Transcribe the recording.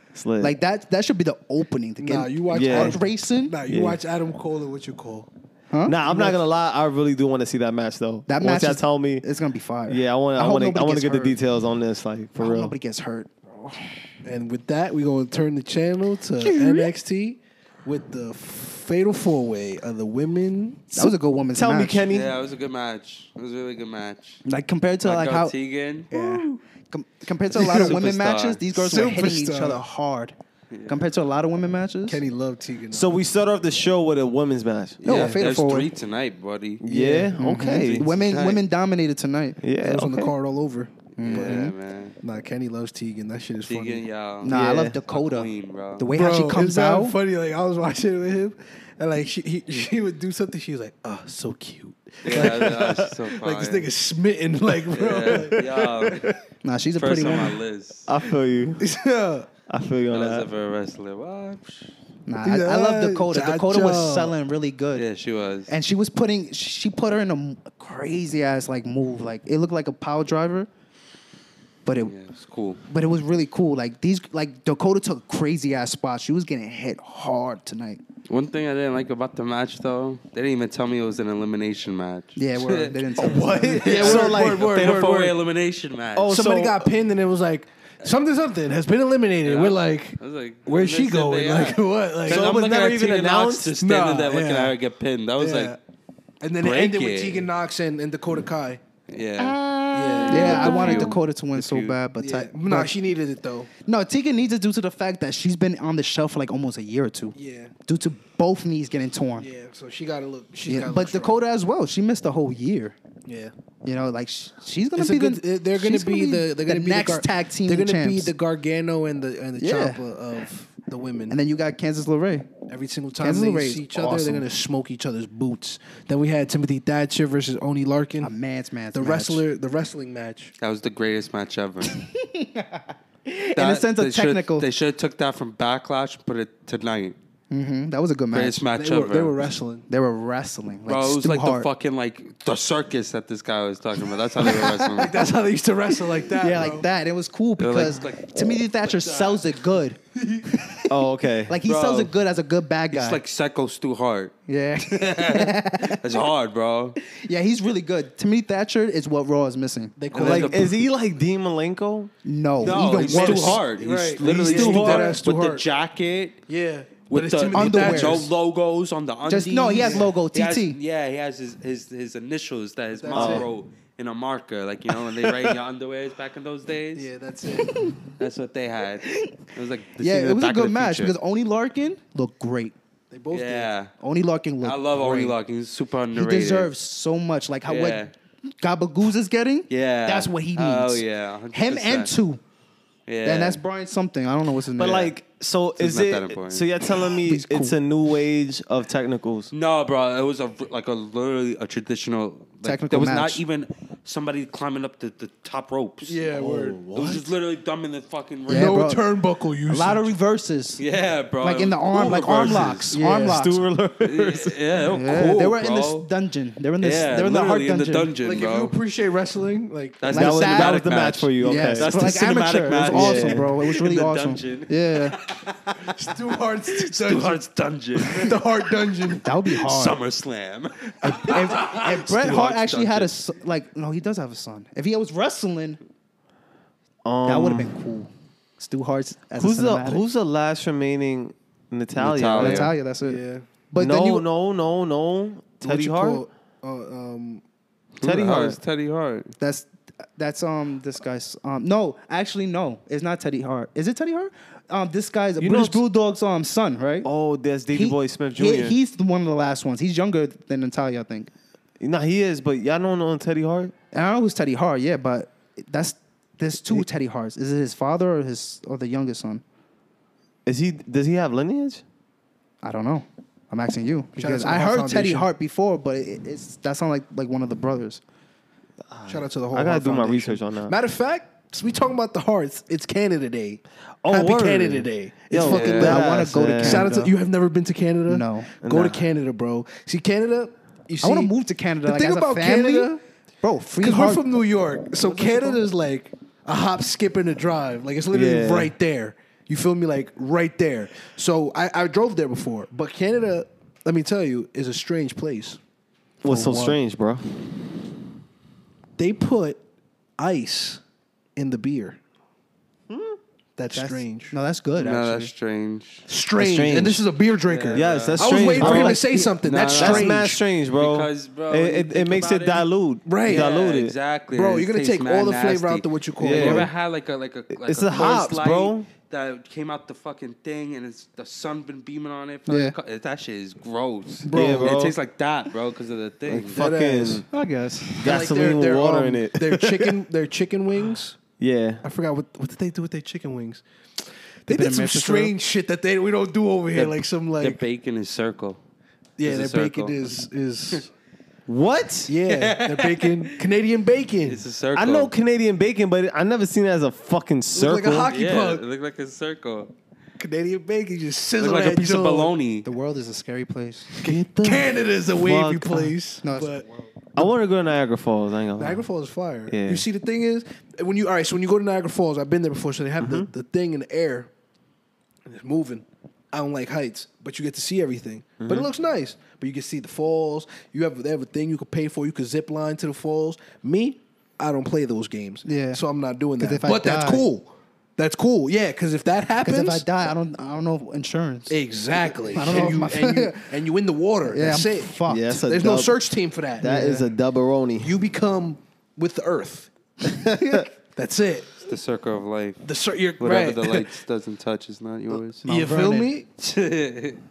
It's lit. Like that. That should be the opening to get nah, you watch Yeah. arms Adam, racing. nah, you Yeah. watch Adam Cole and what you call. Nah, I'm not gonna lie. I really do want to see that match though. That Once match. y'all is- tell me, it's gonna be fire. Yeah, I want. I hope want to. I nobody want to get gets the hurt. details on this, like I for hope real. Nobody gets hurt. And with that, we're gonna turn the channel to NXT with the fatal four way of the women. That was a good woman's Tell me, match. Kenny. Yeah, it was a good match. It was a really good match. Like compared to like Go how Tegan. Yeah. Com- compared to a lot of women Superstar. matches, these girls were hitting each Superstar. other hard. Compared to a lot of women matches, Kenny loved Tegan. So we start off the show with a women's match. No, yeah, fatal there's forward. three tonight, buddy. Yeah. Okay. women women dominated tonight. Yeah. that was on the okay. card all over. Yeah, But, man. nah, Kenny loves Tegan. That shit is Tegan, funny. y'all. Nah, I Yeah. love Dakota. Queen, bro. the way Bro, how she it's comes that out. funny. Like I was watching it with him, and like she he, she would do something. She was like, "Oh, so cute." Yeah, that's so Like this fire. nigga smitten. Like bro, Yeah, y'all. Nah, she's a First pretty on my woman. list. I feel you. yeah. I feel you I on was that. ever a wrestler. What? Nah, I, I love Yeah, Dakota. Jaja. Dakota was selling really good, Yeah, she was. and she was putting she put her in a crazy ass like move. Like it looked like a power driver, but it yeah, it was cool. but it was really cool. Like these like Dakota took crazy ass spots. She was getting hit hard tonight. One thing I didn't like about the match, though, they didn't even tell me it was an elimination match. Yeah, word. They Oh, didn't tell us What? yeah, So, so like, like fatal fatal forward. four way elimination match. Oh, somebody so- got pinned and it was like something something has been eliminated. Yeah. We're like, I was like, where's she listen, going? they Like are. what? Like So it I'm was looking never at even Tegan Knox announced? just standing Nah, there looking yeah. at her get pinned. I was Yeah. like, and then it break ended with it. Tegan Knox and, and Dakota Kai. yeah, Yeah, Yeah, I Good for wanted you. Dakota to win so you. bad, but Yeah. Ti- Nah, but- she needed it though. no, Tegan needs it due to the fact that she's been on the shelf for like almost a year or two. Yeah. Due to both knees getting torn. Yeah. Yeah, so she got to look. She's got. but Dakota as well. She missed a whole year. Yeah, You know, like sh- she's gonna it's be a good, the. they're going she's to be the they're going to be next the Gar- tag team. They're gonna be champs. the Gargano and the and the Yeah. Ciampa of the women. And then you got Kansas LeRae. Every single time Kansas they LeRae is see each other, awesome. they're gonna smoke each other's boots. Then we had Timothy Thatcher versus Oni Larkin, A man's man's the match. wrestler, the wrestling match. that was the greatest match ever. In In the sense of technical. they should have took that from Backlash and put it tonight. Mhm, That was a good match. Greatest match They were, ever. they were wrestling. They were wrestling. Like, Bro, it was Stu like Hart. the fucking like the circus that this guy was talking about. That's how they were wrestling. like That's how they used to wrestle like that. Yeah, bro. like that. It was cool were like- because like- oh, uh, Timothy Thatcher sells it good. Oh, okay. Like he Bro. sells it good as a good bad guy. It's like Psycho Stu Hart. yeah. That's hard, bro. Yeah, he's really good. Timothy Thatcher is what Raw is missing. They call Like, it is he like Dean Malenko? no, No, even he's worse. Stu Hart. He's Right. literally He's Stu Stu Hart. Hart That's Stu with Hart. the jacket. yeah, but With it's the Timothy underwear. Thatcher. no Just- logos on the undies. Just- no, he has logo, He has- TT. yeah, he has his his, his initials that his it. mom wrote in a marker, like you know, and they write your underwears back in those days. Yeah, that's it. That's what they had. It was like the Yeah, scene in the it was a Back to good the match Future. because Oni Larkin looked great. They both did. Yeah. Oni Larkin looked I love Oni great. Larkin. He's super He underrated. deserves so much. Like how Yeah. what Gabagoose is getting. Yeah. that's what he needs. Oh, yeah, 100%. him and two. Yeah. And that's Brian something. I don't know what's his name. But like, so is not that it? important. So you're telling me He's it's cool. a new age of technicals? No, bro, it was a like a literally a traditional like, Technical There was match. not even somebody climbing up the, the top ropes. Yeah, word. it was just literally dumbing the fucking ring. Yeah, no bro. turnbuckle usage. a lot of reverses. Yeah, bro. Like in the arm, like arm locks, Yeah. arm locks. Yeah, they were Yeah, cool, they were in this bro. dungeon. They were in this. Yeah, they were in the heart literally dungeon. in the dungeon, like if you bro. appreciate wrestling, like That's Like that was that- that was the match for you. Okay, Yes, That's but the like cinematic amateur. match. It was awesome, Yeah. bro. It was really The awesome. dungeon. Yeah, Stu Hart's Two dungeon, Hearts Dungeon, the Hart dungeon. that would be hard. SummerSlam. If, if Bret Hart Hart's actually had a dungeon. son, like, no, he does have a son. If he was wrestling, Um, that would have been cool. Stu Hart's as who's a the cinematic. who's the last remaining Natalia? Natalia. right? Natalia? That's it. Yeah. But no, then you, no, no, no. What Teddy you Hart. call- uh, um, Teddy Hart. Teddy Hart. That's that's um this guy's um no actually no it's not Teddy Hart is it Teddy Hart um this guy's a You know British t- Bulldog's um son right Oh, that's Davey He- Boy Smith Jr. he- he's the one of the last ones he's younger than Natalia I think nah, he is, but y'all don't know Teddy Hart. and I know who's Teddy Hart yeah but that's there's two Teddy Harts is it his father or his or the youngest son Is he? Does he have lineage? I don't know I'm asking you Shout out because to the I Hart heard Teddy Foundation. Hart before but it, it's that sounds like like one of the brothers shout out to the whole. I gotta Hart do my Oh, Foundation. research on that. Matter of fact, since we talking about the Hearts, it's Canada Day. Oh, Happy word. Canada Day. It's Yo, fucking yeah. lit. I wanna go Yeah. to Canada. Shout out to you. Have never been to Canada? No. Go to Nah. Canada, bro. See Canada. You see, I want to move to Canada The like thing as a about family Canada, bro free because we're Hart from New York, so Canada's like a hop, skip, and a drive. Like it's literally Yeah. right there. You feel me? Like right there. So I, I drove there before, but Canada, let me tell you, is a strange place. What's so what? strange, bro? They put ice in the beer. That's, Hmm. That's- strange. no that's good No, that's actually strange. strange. strange. And this is a beer drinker. Yes, that's I was strange. waiting bro. for him to Like, say something. Nah, that's nah. That's strange. mad strange, bro. Because, bro, it, when you it, it think makes about it it- dilute, Right. Yeah, Dilute it. Exactly. Bro, and it you're gonna tastes take mad all the flavor nasty. out the what you call Yeah. it. You bro. ever had like a like a like It's a the hops, Coors Light bro. That came out the fucking thing, and it's the sun been beaming on it. For Yeah. yeah. that shit is gross, Bro. Yeah, bro. It tastes like that, bro, because of the thing. Like That ass. fucking I guess Like gasoline with their- water um, in it. Their chicken, their chicken wings. yeah. I forgot what what did they do with their chicken wings. They bit did of some maple syrup? strange shit that they we don't do over here. The- like some the like bacon is circle. yeah, is their a bacon circle. is is What? yeah, their bacon Canadian bacon. It's a circle. I know Canadian bacon, but I never seen it as a fucking Look circle. like a hockey Yeah, it puck. looked like a circle. Canadian bacon just It sizzling looked like a piece of bologna. the world is a scary place Get the- Canada's a wavy Fuck. place. No, it's- but I want to go to Niagara Falls. I ain't gonna lie. Niagara Falls is fire. Yeah. You see, the thing is, when you all right, so when you go to Niagara Falls, I've been there before, so they have Mm-hmm. the, the thing in the air, and it's moving. I don't like heights, but you get to see everything. Mm-hmm. But it looks nice. But you can see the falls. You have they have a thing you can pay for. You can zip line to the falls. Me, I don't play those games. Yeah. so I'm not doing 'Cause that. if I but that's die- cool. That's cool. Yeah, because if that happens, because if I die I don't I don't know insurance exactly. I don't know and, if you, my- and you and you in the water. yeah that's I'm it. fucked Yeah, that's a There's no dub- search team for that. That is a douberoni. you become with the earth. That's it. It's the circle of life. The cer- you're Whatever right. the lights doesn't touch is not yours. you feel Vernon. me?